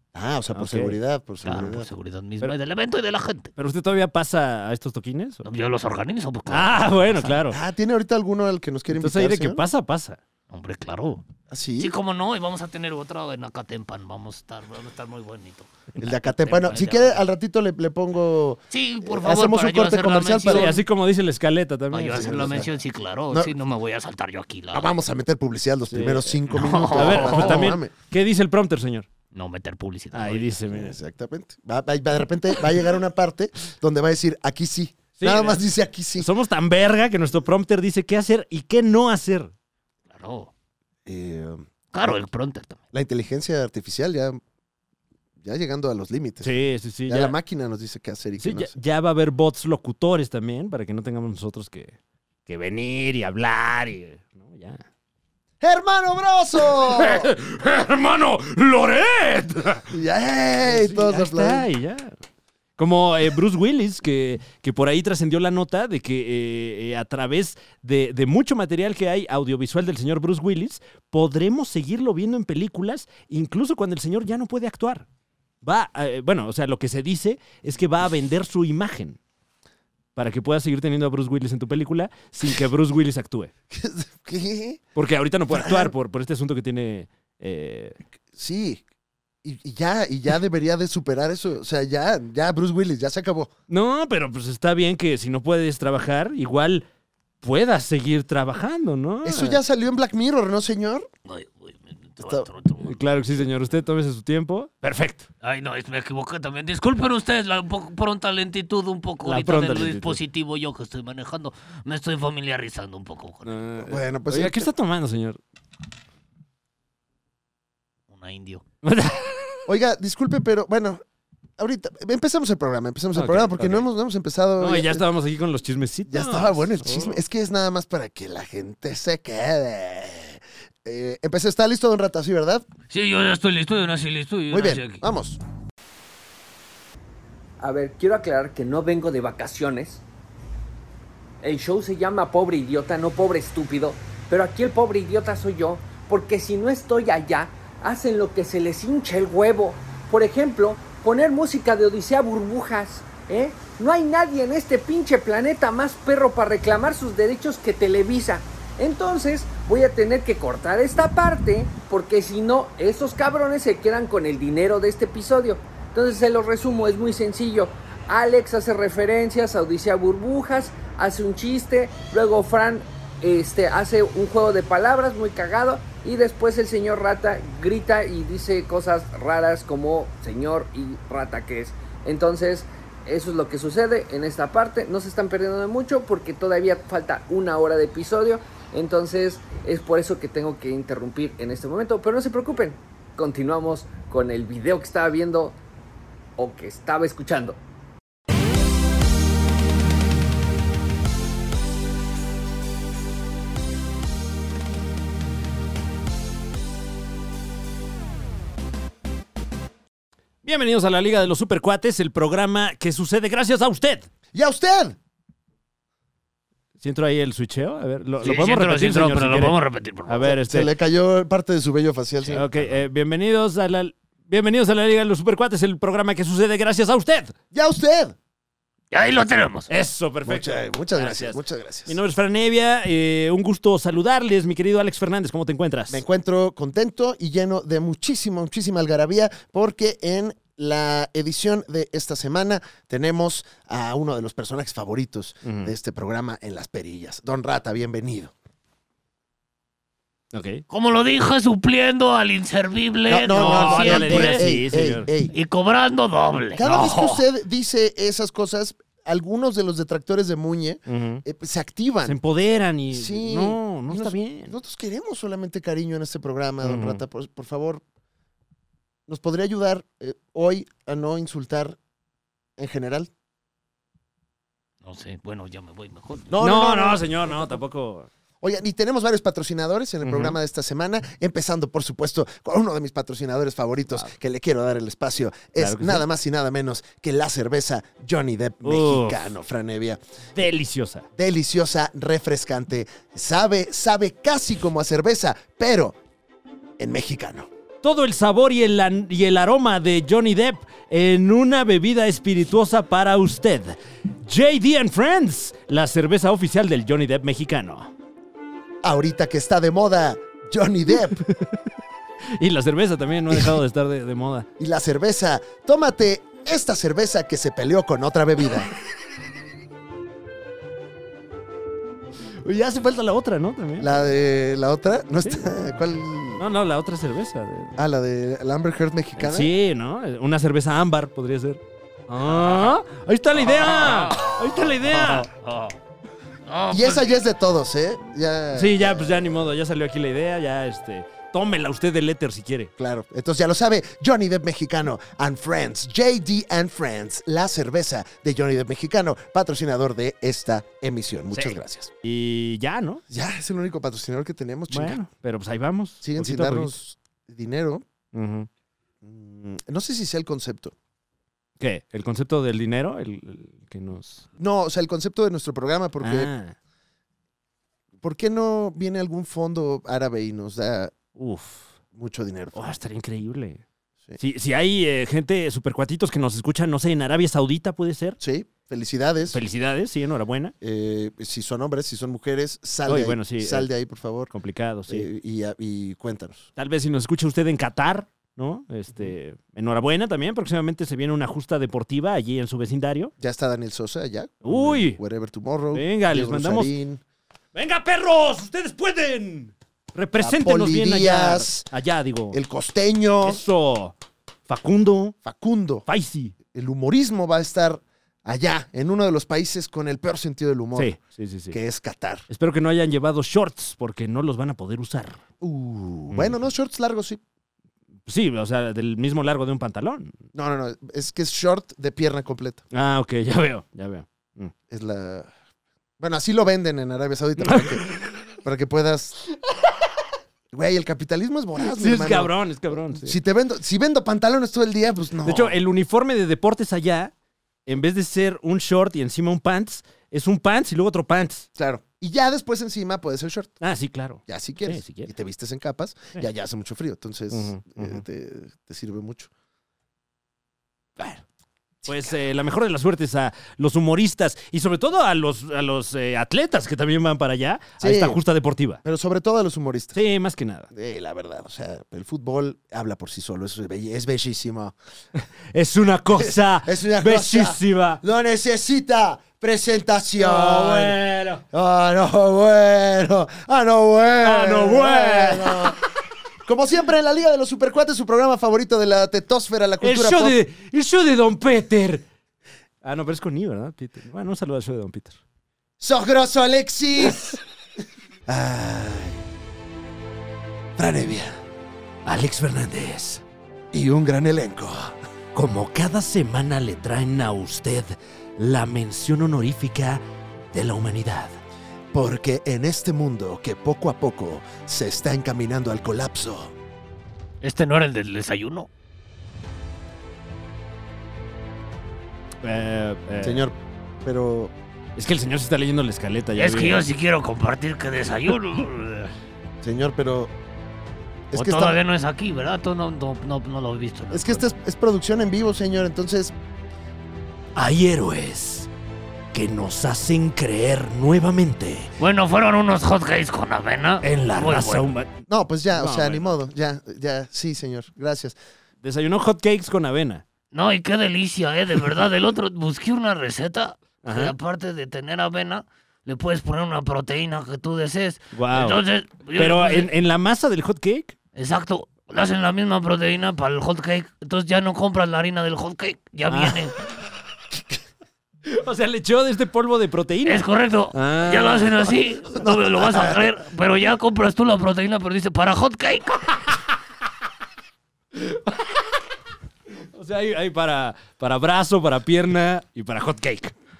Ah, o sea, por Ok. seguridad, por seguridad. Claro, por seguridad misma Pero- y del evento y de la gente. ¿Pero usted todavía pasa a estos toquines? o? No, Yo los organizo. pues, Porque, Ah, bueno, claro. Ah, ¿tiene ahorita alguno al que nos quiere Entonces ahí invitar? de que señor? pasa, pasa. Hombre, claro. Ah, sí, Sí, cómo no. Y vamos a tener otro en Acatempan. Vamos a estar, vamos a estar muy bonito. el de Acatepa. Bueno, Acatepa, si ya. quiere, al ratito le, le pongo. Sí, por Eh, favor. hacemos para un yo corte hacer la comercial, Sí, mención. pero- así como dice la escaleta Para también. yo sí, hacer sí, la sí. mención, sí, claro. No. Sí, no me voy a saltar yo aquí. Ah, La... vamos a meter publicidad los Sí. primeros cinco No. minutos. A ver, Ah, pero no, también, mames. ¿qué dice el prompter, señor? No meter publicidad. Ahí Oye, dice, mira. Exactamente. Va- va- va- de repente va a llegar una parte donde va a decir aquí sí. Sí, Nada de- más dice aquí sí. Somos tan verga que nuestro prompter dice qué hacer y qué no hacer. Claro. Eh, Claro, el pronto también. la inteligencia artificial ya, ya llegando a los límites. Sí, sí, sí. ya, ya- la máquina nos dice qué hacer y sí, qué no ya, hacer. ya va a haber bots locutores también para que no tengamos nosotros que, que venir y hablar y... ¿no? Ya. ¡Hermano Broso! ¡Hermano Loret! y ya, ¡ey! Sí, todos ahí está, aplauden. y ya. Como eh, Bruce Willis, que, que por ahí trascendió la nota de que eh, eh, a través de, de mucho material que hay audiovisual del señor Bruce Willis, podremos seguirlo viendo en películas, incluso cuando el señor ya no puede actuar. Va, eh, bueno, o sea, lo que se dice es que va a vender su imagen para que puedas seguir teniendo a Bruce Willis en tu película sin que Bruce Willis actúe. ¿Qué? Porque ahorita no puede actuar por, por este asunto que tiene... eh, Sí. Y, y ya, y ya debería de superar eso. O sea, ya, ya Bruce Willis, ya se acabó. No, pero pues está bien que si no puedes trabajar, igual puedas seguir trabajando, ¿no? Eso ya salió en Black Mirror, ¿no, señor? Ay, uy, me- Está- tru- tru- tru- Eh, Claro que sí, señor. Usted tómese su tiempo. Perfecto. Ay, no, es- me equivoqué también. Disculpen ustedes la un poco pronta lentitud, un poco La ahorita pronta del lentitud. dispositivo yo que estoy manejando. Me estoy familiarizando un poco con Ah, Bueno, pues oiga, sí. ¿qué está tomando, señor? una indio. Oiga, disculpe, pero bueno, ahorita empezamos el programa, empezamos el Ok, programa porque ok. no, hemos, no hemos empezado. No, ya estábamos aquí con los chismecitos. Ya estaba bueno el chisme. Oh. Es que es nada más para que la gente se quede. Eh, empecé, está listo Don Rata, sí, ¿verdad? Sí, yo ya estoy listo, yo nací listo. Yo Muy nací bien, aquí. Ah, vamos. A ver, quiero aclarar que no vengo de vacaciones. El show se llama Pobre Idiota, no Pobre Estúpido. Pero aquí el pobre idiota soy yo, porque si no estoy allá, hacen lo que se les hincha el huevo. Por ejemplo, poner música de Odisea Burbujas. ¿eh? No hay nadie en este pinche planeta más perro para reclamar sus derechos que Televisa. Entonces voy a tener que cortar esta parte, porque si no, esos cabrones se quedan con el dinero de este episodio. Entonces se lo resumo, es muy sencillo. Alex hace referencias, a Odisea Burbujas, hace un chiste, luego Fran este, hace un juego de palabras muy cagado y después el señor Rata grita y dice cosas raras como señor y rata que es. Entonces eso es lo que sucede en esta parte. No se están perdiendo de mucho porque todavía falta una hora de episodio. Entonces es por eso que tengo que interrumpir en este momento. Pero no se preocupen, continuamos con el video que estaba viendo o que estaba escuchando. Bienvenidos a la Liga de los Supercuates, el programa que sucede gracias a usted. ¡Y a usted! ¿Siento ahí el switcheo? A ver, lo, Sí, lo podemos repetir, sí, entro, sí, entro, señor, pero si lo quiere? podemos repetir, por favor. A ver, este... Se le cayó parte de su vello facial, sí. Ok, eh, bienvenidos a la... Bienvenidos a la Liga de los Supercuates, el programa que sucede gracias a usted. ¡Y a usted! Y ahí lo tenemos. Eso, perfecto. Muchas, muchas gracias, muchas Mi gracias. nombre es Fran Evia, eh, un gusto saludarles, mi querido Alex Fernández, ¿cómo te encuentras? Me encuentro contento y lleno de muchísima, muchísima algarabía porque en la edición de esta semana tenemos a uno de los personajes favoritos Ujú. de este programa en Las Perillas. Don Rata, bienvenido. Ok. Como lo dije, supliendo al inservible. no, no, como no, no le siempre, digas. sí, ey, señor. ey, ey. Y cobrando doble. Cada No. vez que usted dice esas cosas, algunos de los detractores de Muñe Ujú. eh, se Se activan. empoderan y... Sí. No, no Y está nos- bien. Nosotros queremos solamente cariño en este programa, don Ujú. Rata. Por, por favor, ¿nos podría ayudar eh, hoy a no insultar en general? No sé, bueno, ya me voy mejor. No, no, no, no, no. señor, no, tampoco. Oigan, y tenemos varios patrocinadores en el Ujú. programa de esta semana, empezando, por supuesto, con uno de mis patrocinadores favoritos que le quiero dar el espacio. Es Claro que sí. nada más y nada menos que la cerveza Johnny Depp Uf. mexicano, Franevia. Deliciosa. deliciosa, refrescante. Sabe, sabe casi como a cerveza, pero en mexicano. Todo el sabor y el, an- y el aroma de Johnny Depp en una bebida espirituosa para usted. JD and Friends, la cerveza oficial del Johnny Depp mexicano. Ahorita que está de moda Johnny Depp Y la cerveza también no ha dejado de estar de, de moda. y la cerveza, tómate esta cerveza que se peleó con otra bebida. Y hace falta la otra, ¿no? También. La de la otra, ¿no está? ¿Cuál? No, no, la otra cerveza. de- Ah, la de la Amber Heard mexicana. Sí, ¿no? Una cerveza ámbar podría ser. ¡Ah! ¡Ahí está la idea! ¡Ahí está la idea! Ah, ah, Y esa ya es de todos, ¿eh? Ya, Sí, ya, pues ya ni modo, ya salió aquí la idea, ya este. Tómela usted del éter si quiere. Claro, entonces ya lo sabe, Johnny Depp Mexicano and Friends, JD and Friends, la cerveza de Johnny Depp Mexicano, patrocinador de esta emisión. Muchas Sí. gracias. Y ya, ¿no? Ya es el único patrocinador que tenemos, chinga. Bueno, pero pues ahí vamos. Siguen sin poquito a darnos dinero. poquito. Ujú. Mm, No sé si sea el concepto. ¿Qué? ¿El concepto del dinero? El, el que nos. No, o sea, el concepto de nuestro programa, porque Ah, ¿por qué no viene algún fondo árabe y nos da uf. mucho dinero? Oh, estaría increíble. Sí. Si, si hay eh, gente supercuatitos que nos escuchan, no sé, en Arabia Saudita puede ser. Sí, felicidades. Felicidades, sí, enhorabuena. Eh, si son hombres, si son mujeres, sal, Oye, de, ahí, bueno, sí, sal eh, de ahí, por favor. Complicado, sí. Eh, y, a- y cuéntanos. Tal vez si nos escucha usted en Qatar, ¿no? Este, enhorabuena también, próximamente se viene una justa deportiva allí en su vecindario. Ya está Daniel Sosa, ya. Eh, Uy. Wherever Tomorrow. Venga, les Diego mandamos- Rosarín. ¡Venga, perros! ¡Ustedes pueden! Represéntenos Poli bien allá. Díaz. Allá, digo. El costeño. Eso. Facundo. Facundo. Faisi. El humorismo va a estar allá, en uno de los países con el peor sentido del humor, Sí, sí, sí, sí. que es Qatar. Espero que no hayan llevado shorts porque no los van a poder usar. Uh, Mm. Bueno, no, shorts largos, sí. Sí, o sea, del mismo largo de un pantalón. No, no, no. Es que es short de pierna completa. Ah, ok, ya veo, ya veo. Es la. Bueno, así lo venden en Arabia Saudita para que, para que puedas. Güey, el capitalismo es voraz, mi Sí, es hermano. cabrón, es cabrón. sí. Si te vendo, si vendo pantalones todo el día, pues no. De hecho, el uniforme de deportes allá, en vez de ser un short y encima un pants, es un pants y luego otro pants. claro. Y ya después encima puede ser short. Ah, sí, claro. Ya si quieres. Sí, si quieres. Y te vistes en capas. Sí. Y allá hace mucho frío. Entonces Ujú, eh, ujú. te, te sirve mucho. Pues eh, la mejor de las suertes a los humoristas y sobre todo a los, a los eh, atletas que también van para allá Sí. a esta justa deportiva. Pero sobre todo a los humoristas. Sí, más que nada. Eh, la verdad, o sea, el fútbol habla por sí solo, es, bell- es bellísimo. Es una cosa Es una cosa. bellísima. No necesita presentación. Ah, bueno. Ah, no, bueno. Ah, no, bueno. Ah, no, bueno. bueno. Como siempre en la Liga de los Supercuates, su programa favorito de la tetósfera, la El cultura show, pop. de, el show de Don Peter. Ah, no, pero es con I, ¿verdad, Peter? Bueno, un saludo al show de Don Peter. ¡Sos grosso, Alexis! Ay. Fran Evia Alex Fernández. y un gran elenco. Como cada semana le traen a usted la mención honorífica de la humanidad. Porque en este mundo que poco a poco se está encaminando al colapso, Este no era el del desayuno. Señor, pero Eh, Es que el señor se está leyendo la escaleta. Ya es vi. que yo sí quiero compartir que desayuno. Señor, pero es o que, todavía esta, no es aquí, ¿verdad? Tú no, no, no, no lo has visto. ¿no? es, que esta es, es producción en vivo, señor. Entonces, Hay héroes que nos hacen creer nuevamente Bueno, fueron unos hotcakes con avena. en la Muy raza bueno. humana. no, pues ya, o No, sea, ni bueno. modo, ya, ya, sí, señor, gracias. Desayunó hotcakes con avena. No, y qué delicia, ¿eh? De verdad, el otro busqué una receta. Ajá. que aparte de tener avena, le puedes poner una proteína que tú desees. Wow. Entonces, yo Ah, Pero le puse- en, en la masa del hotcake. Exacto. Le hacen la misma proteína para el hot cake. Entonces ya no compras la harina del hot cake. Ya Ah. viene. O sea, le echó de este polvo de proteína. Es correcto. Ah. Ya lo hacen así. No me lo vas a creer. Pero ya compras tú la proteína, pero dice para hot cake. O sea, hay, hay para, para brazo, para pierna y para hotcake.